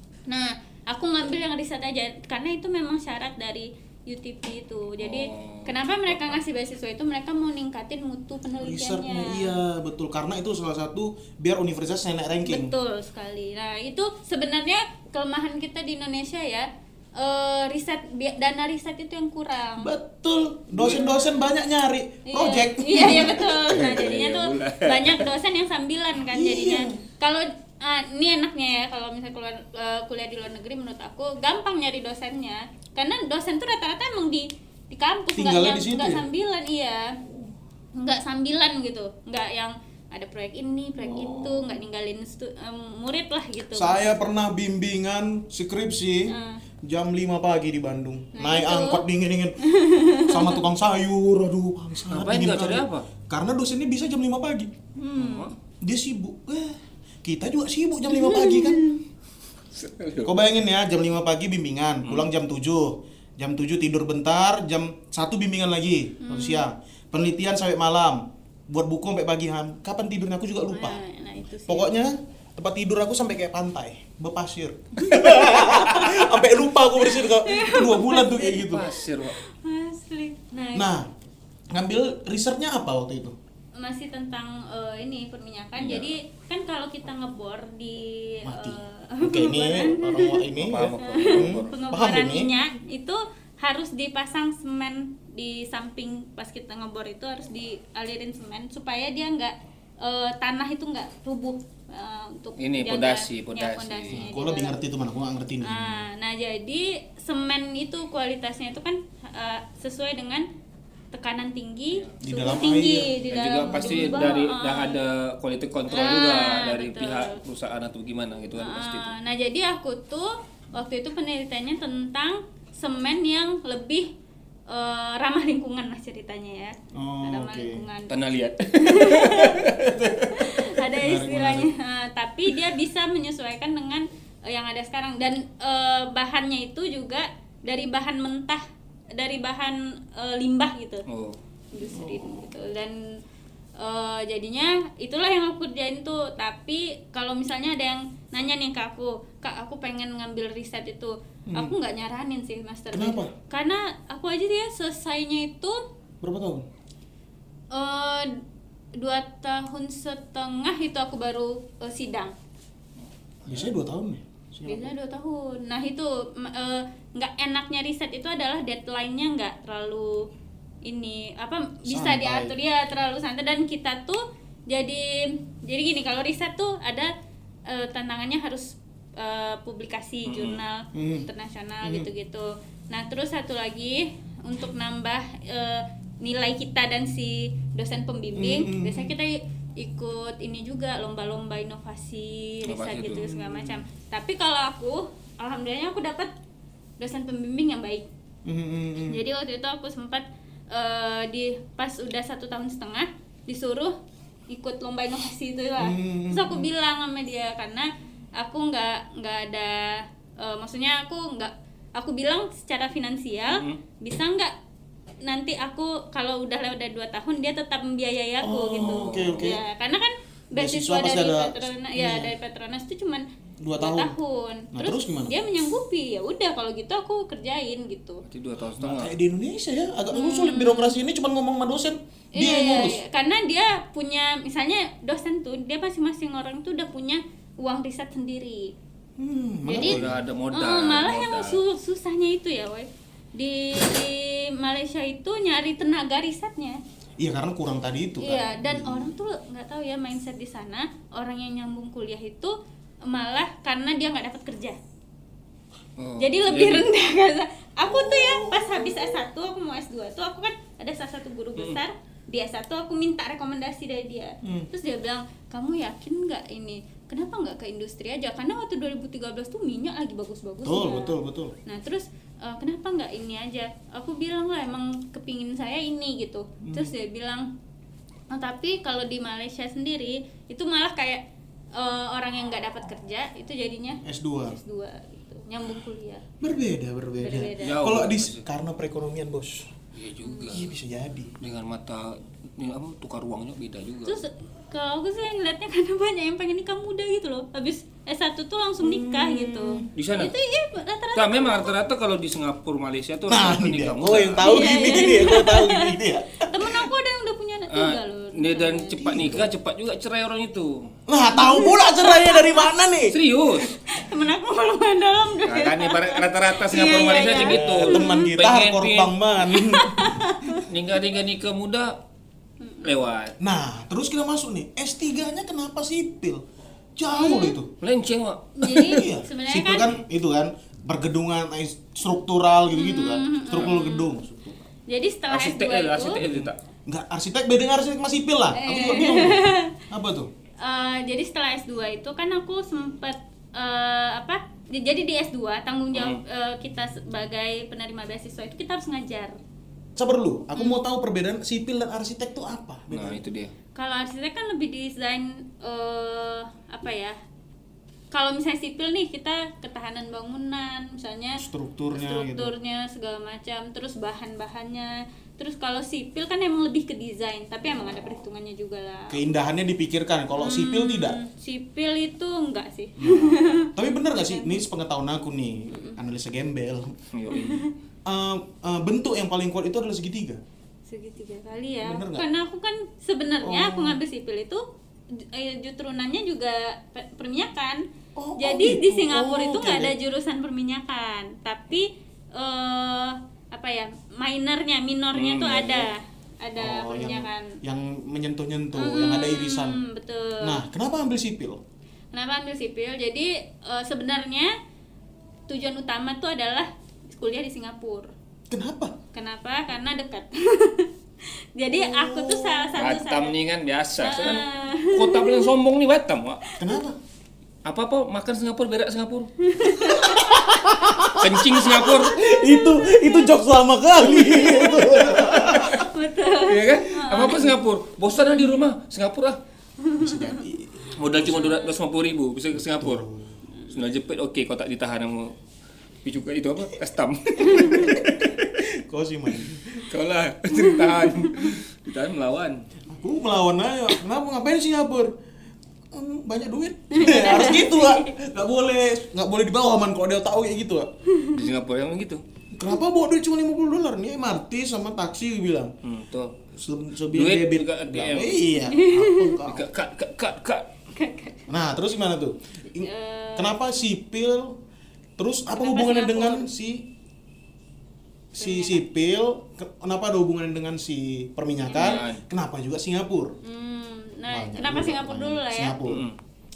nah aku ngambil yang riset aja karena itu memang syarat dari UTP itu. Jadi Oh. kenapa mereka ngasih beasiswa itu? Mereka mau ningkatin mutu Risetnya penelitiannya. iya betul karena itu salah satu biar universitas naik ranking. Betul sekali. Nah, itu sebenarnya kelemahan kita di Indonesia ya. Eh, riset dana riset itu yang kurang. Betul. Dosen-dosen banyak nyari Iya. project. Iya, iya betul. Nah, jadinya Iya, tuh banyak dosen yang sambilan kan jadinya. Iya. Kalau ah, ini enaknya ya kalau misalnya keluar eh, kuliah di luar negeri menurut aku gampang nyari dosennya. Karena dosen tuh rata-rata emang di di kampus nggak yang nggak ya? sambilan iya. Nggak sambilan gitu. Nggak yang ada proyek ini, proyek itu, nggak ninggalin stu- em, murid lah gitu. Saya pernah bimbingan skripsi Hmm. Jam 5 pagi di Bandung. Nah, Naik itu. angkot dingin-dingin sama tukang sayur. Aduh, bangsat. Ngapain dingin nggak cari apa? Karena dosennya bisa jam 5 pagi. Hmm. Dia sibuk. Eh, kita juga sibuk jam 5 pagi kan. Kau bayangin ya, jam 5 pagi bimbingan, pulang jam 7. Jam 7 tidur bentar, jam 1 bimbingan lagi, siang. Penelitian sampai malam. Buat buku sampai pagi. Ham. Kapan tidurnya aku juga lupa. Nah, nah, itu sih. Pokoknya tempat tidur aku sampai kayak pantai, berpasir. sampai lupa aku bersih kok. Itu dua bulan tuh kayak gitu. Pasir, Pak. Asli. Nah, Nah, ngambil risetnya apa waktu itu? masih tentang eh, ini perminyakan. Iya. Jadi kan kalau kita ngebor di Mati. eh, Oke, ini orang ini Paham, ya. Hmm, paham pengeboran ini. minyak itu harus dipasang semen di samping pas kita ngebor itu harus dialirin semen supaya dia nggak eh, tanah itu nggak rubuh eh, untuk Ini, jaga- pondasi, ya, pondasi. pondasinya Kau di lebih ngerti tuh mana? Aku nggak ngerti nih. Nah, nah jadi semen itu kualitasnya itu kan eh, sesuai dengan tekanan tinggi, Di suhu dalam tinggi air. di Dan dalam juga pasti bawah, dari yang ada quality control Ah, juga dari betul. pihak perusahaan atau gimana gitu kan pasti itu. Ah, Nah, jadi aku tuh waktu itu penelitiannya tentang semen yang lebih eh, ramah lingkungan lah ceritanya ya. Oh, ramah oke. lingkungan. Tanah liat. Ada istilahnya. Ah, tapi dia bisa menyesuaikan dengan eh, yang ada sekarang dan eh, bahannya itu juga dari bahan mentah, dari bahan eh, limbah gitu. Oh. industri gitu dan eh, jadinya itulah yang aku kerjain tuh tapi kalau misalnya ada yang nanya nih ke aku kak aku pengen ngambil riset itu aku nggak nyaranin sih master Hmm. Kenapa? karena aku aja dia selesainya itu Berapa tahun? eh, dua tahun setengah itu aku baru eh, sidang Biasanya dua tahun nih. biasanya dua tahun nah itu nggak enaknya riset itu adalah deadline-nya nggak terlalu ini apa bisa Santai. diatur ya terlalu santai dan kita tuh jadi jadi gini kalau riset tuh ada eh, tantangannya harus eh, publikasi jurnal Hmm. internasional gitu-gitu nah terus satu lagi untuk nambah eh, nilai kita dan si dosen pembimbing Hmm. biasanya kita ikut ini juga lomba-lomba inovasi riset gitu segala macam tapi kalau aku alhamdulillahnya aku dapat dosen pembimbing yang baik Hmm, hmm, hmm. jadi waktu itu aku sempat eh, di pas udah satu tahun setengah disuruh ikut lomba inovasi itu lah Hmm. terus aku bilang sama dia karena aku nggak nggak ada eh, maksudnya aku nggak aku bilang secara finansial Hmm. bisa nggak nanti aku kalau udah lewat dari dua tahun dia tetap membiayai aku Oh, gitu oke, oke. ya karena kan Beasiswa dari ada- Petronas iya. ya dari Petronas itu cuman Dua tahun. tahun. Nah, terus gimana? dia menyanggupi ya udah kalau gitu aku kerjain gitu Berarti dua tahun Nah, setengah. kayak di Indonesia ya, agak sulit birokrasi ini cuma ngomong sama dosen, dia Iya, yang iya, ngurus. iya. karena dia punya misalnya dosen tuh dia masing-masing orang tuh udah punya uang riset sendiri Hmm, Jadi-? Udah ada modal. Eh, malah yang modal. su- susahnya itu ya woy di, di Malaysia itu nyari tenaga risetnya Iya karena kurang tadi itu kan. iya dan orang tuh nggak tahu ya mindset di sana orang yang nyambung kuliah itu malah karena dia nggak dapat kerja. Oh, jadi lebih rendah kan aku tuh ya pas habis S1 aku mau S2 tuh aku kan ada salah satu guru besar di S1 aku minta rekomendasi dari dia. Hmm. terus dia bilang kamu yakin nggak ini? Kenapa nggak ke industri aja? Karena waktu 2013 tuh minyak lagi bagus-bagusnya. Betul, betul, betul. nah terus eh, kenapa nggak ini aja? Aku bilang lah emang kepingin saya ini gitu. Hmm. terus dia bilang "Oh, tapi kalau di Malaysia sendiri itu malah kayak eh, orang yang nggak dapat kerja itu jadinya S2. S2 gitu nyambung kuliah Berbeda, berbeda. Berbeda. Kalau di karena perekonomian, Bos. Iya juga. Iya bisa jadi. Dengan mata ini apa tukar uangnya beda juga. terus kalau aku sih ngeliatnya karena banyak yang pengen nikah muda gitu loh habis S1 tuh langsung nikah gitu. Di sana? Itu iya rata-rata. Nah, memang rata-rata kalau di Singapura Malaysia tuh Nah, rata-rata nikah Oh, muda. yang tahu Iya, gini iya. gini ya, gua tahu gini gini ya. Temen aku ada yang udah punya anak Ah, tiga loh. Dia dan cepat nikah, cepat juga cerai orang itu. Nah, tahu pula cerainya dari mana nih? Serius. Temen aku lumayan dalam. Nah, kan ibarat rata-rata Singapura Iya, iya, Malaysia iya. kayak gitu. Teman kita Pengen hardcore pin- bang man. nikah nikah nikah muda lewat. Nah, terus kita masuk nih. S3-nya kenapa sipil? Jauh loh itu. Melenceng, Pak. Jadi Iya. sebenarnya Sipil kan, kan itu kan bergedungan eh, struktural gitu-gitu kan. Struktural gedung. jadi setelah Arsitek S2 ya, itu arsitek itu tak. Enggak, arsitek beda dengan arsitek sama sipil lah. Aku juga bingung. Apa tuh? eh, jadi setelah S2 itu kan aku sempet eh, apa? di- Jadi di S2 tanggung jawab Hmm. eh, kita sebagai penerima beasiswa itu kita harus ngajar. Sabar dulu, aku mau tahu perbedaan sipil dan arsitek tuh apa? Nah, itu dia. Kalau arsitek kan lebih desain eh apa ya? Kalau misalnya sipil nih kita ketahanan bangunan, misalnya Strukturnya gitu. strukturnya segala macam, terus bahan-bahannya. Terus kalau sipil kan emang lebih ke desain, tapi emang ada perhitungannya juga lah. Keindahannya dipikirkan. Kalau sipil tidak. Hmm, Sipil itu enggak sih. Tapi bener gak sih? Ini sepengetahuan aku nih, analisa gembel. Eh, eh, bentuk yang paling kuat itu adalah segitiga. Segitiga kali ya. Bener nggak? Karena aku kan sebenarnya Oh. aku ngambil sipil itu eh, jutrunannya juga pe- perminyakan. Oh, oh Jadi gitu. di Singapura Oh, itu nggak ada oke. jurusan perminyakan, tapi eh apa ya minornya minornya Hmm, tuh iya, ada ada Oh, yang, perminyakan. yang menyentuh-nyentuh, yang ada irisan. Hmm, betul. Nah, kenapa ambil sipil? Kenapa ambil sipil? Jadi eh, sebenarnya tujuan utama tuh adalah kuliah di Singapura. Kenapa? Kenapa? Karena dekat. Jadi aku tuh salah satu Batam nih kan biasa. Kan kota paling sombong nih Batam. Kenapa? Apa-apa makan Singapura, berak Singapura. Kencing Singapura. itu itu jokes lama kali. betul. Iya kan? Apa-apa Singapura. Bosan di rumah, Singapura. Bisa jadi. Modal cuma 250 ribu bisa ke Singapura. Sudah jepit oke kau tak ditahan sama tapi juga itu apa? Custom. Kau sih man. kau lah ditahan. Ditahan melawan. Aku melawan aja. Kenapa ngapain Singapura? "Hmm, banyak duit. Harus gitu lah. Gak boleh, nggak boleh di bawah man kalau dia tahu kayak gitu lah. Di Singapura yang gitu. Kenapa bawa duit cuma 50 dolar? Nih MRT sama taksi bilang. Hmm, tuh. Se- Sebelum debit. juga Iya. Kak, kak, kak, kak, kak. Nah, terus gimana tuh? Eh. Kenapa sipil? Terus apa Kenapa hubungannya Singapura? dengan si si sipil? Ke- Kenapa ada hubungannya dengan si perminyakan? Perminyakan. Kenapa juga Singapura? Hmm, nah, Banyak kenapa Singapura dulu lah ya? Singapura. Hmm.